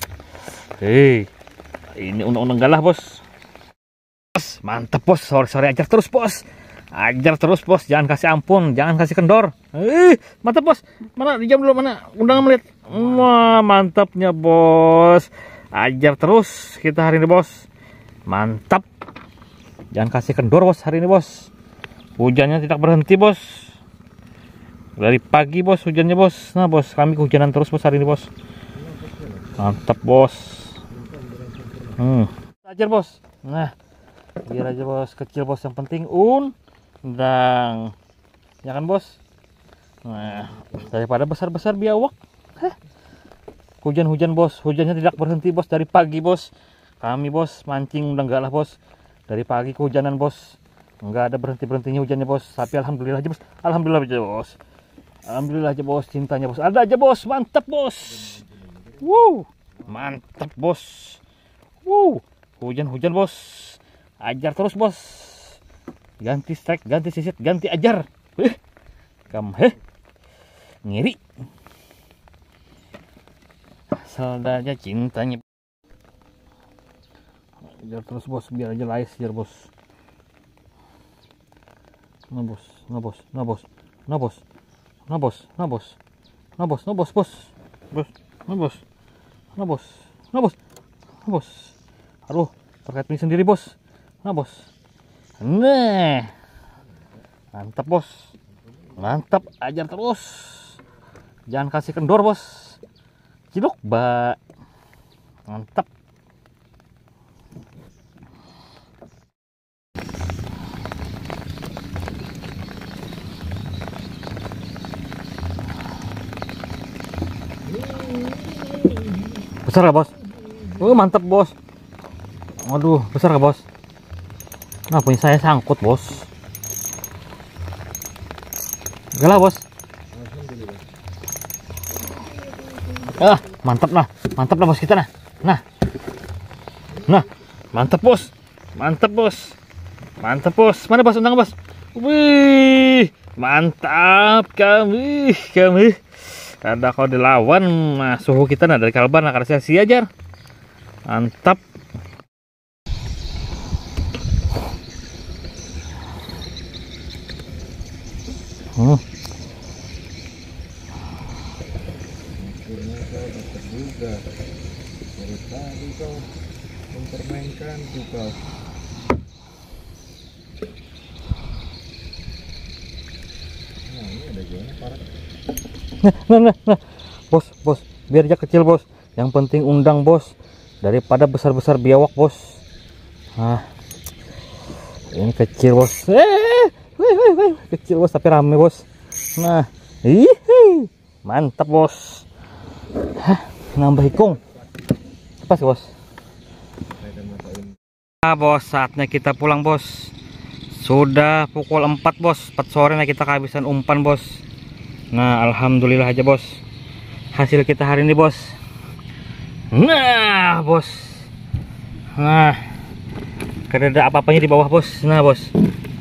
hei. Ini undang-undang galah bos. Bos mantap bos. Sore-sore ajar terus bos. Ajar terus bos. Jangan kasih ampun jangan kasih kendor. Eh mantap bos. Mana dijam dulu mana? Undangan melihat wah mantapnya bos. Ajar terus kita hari ini bos. Mantap. Jangan kasih kendor bos hari ini bos. Hujannya tidak berhenti bos. Dari pagi bos hujannya bos. Nah bos kami kehujanan terus bos hari ini bos. Mantap bos hmm. ajar bos. Nah biar aja bos. Kecil bos. Yang penting undang. Ya kan bos? Nah daripada besar-besar biawak. Hujan-hujan bos. Hujannya tidak berhenti bos. Dari pagi bos. Kami bos mancing undang galah bos. Dari pagi kehujanan bos. Nggak ada berhenti berhentinya hujannya bos. Tapi alhamdulillah aja bos. Alhamdulillah aja bos. Alhamdulillah aja bos. Cintanya bos. Ada aja bos. Mantap bos. Wow mantap bos Wow, hujan-hujan bos. Ajar terus bos. Ganti strike, ganti sisit, ganti ajar. Eh, Kam heh. Ngiri. Saldanya cintanya. Ajar terus bos, biar aja lais ajar bos. No bos, no bos, no bos, no bos, no bos, no bos, no bos, no bos, bos, bos, no bos, no bos, no bos bos. Aduh terkait ini sendiri bos. No bos. Nah. Mantap bos. Mantap. Ajar terus. Jangan kasih kendor bos. Ciluk ba. Mantap. Besar gak bos? Oh mantap bos. Waduh besar gak bos? Nah punya saya sangkut bos. Gak lah bos. Ah mantap lah, mantap lah bos kita nah. Nah, nah mantap bos, mantap bos, mantap bos. Mana bos undang bos? Wih mantap kami, kami. Ada kau dilawan, nah suhu kita nah dari kalbar nah karena sia aja. Mantap. Hmm. Juga. Dari tadi kau mempermainkan juga. Nah ini ada gimana parah. Nah, nah, nah. Bos, bos, biar aja kecil bos. Yang penting undang bos. Daripada besar-besar biawak bos. Nah, ini kecil bos. Eh, kecil bos tapi rame bos. Nah, ih, mantap bos. Hah, nambah hikung. Pas bos. Saya akan masain Nah, bos, saatnya kita pulang, bos. Sudah pukul 4, bos. 4 sore nah kita kehabisan umpan, bos. Nah, alhamdulillah aja, bos. Hasil kita hari ini, bos. Nah, bos. Nah. Kada ada apa-apanya di bawah, bos. Nah, bos.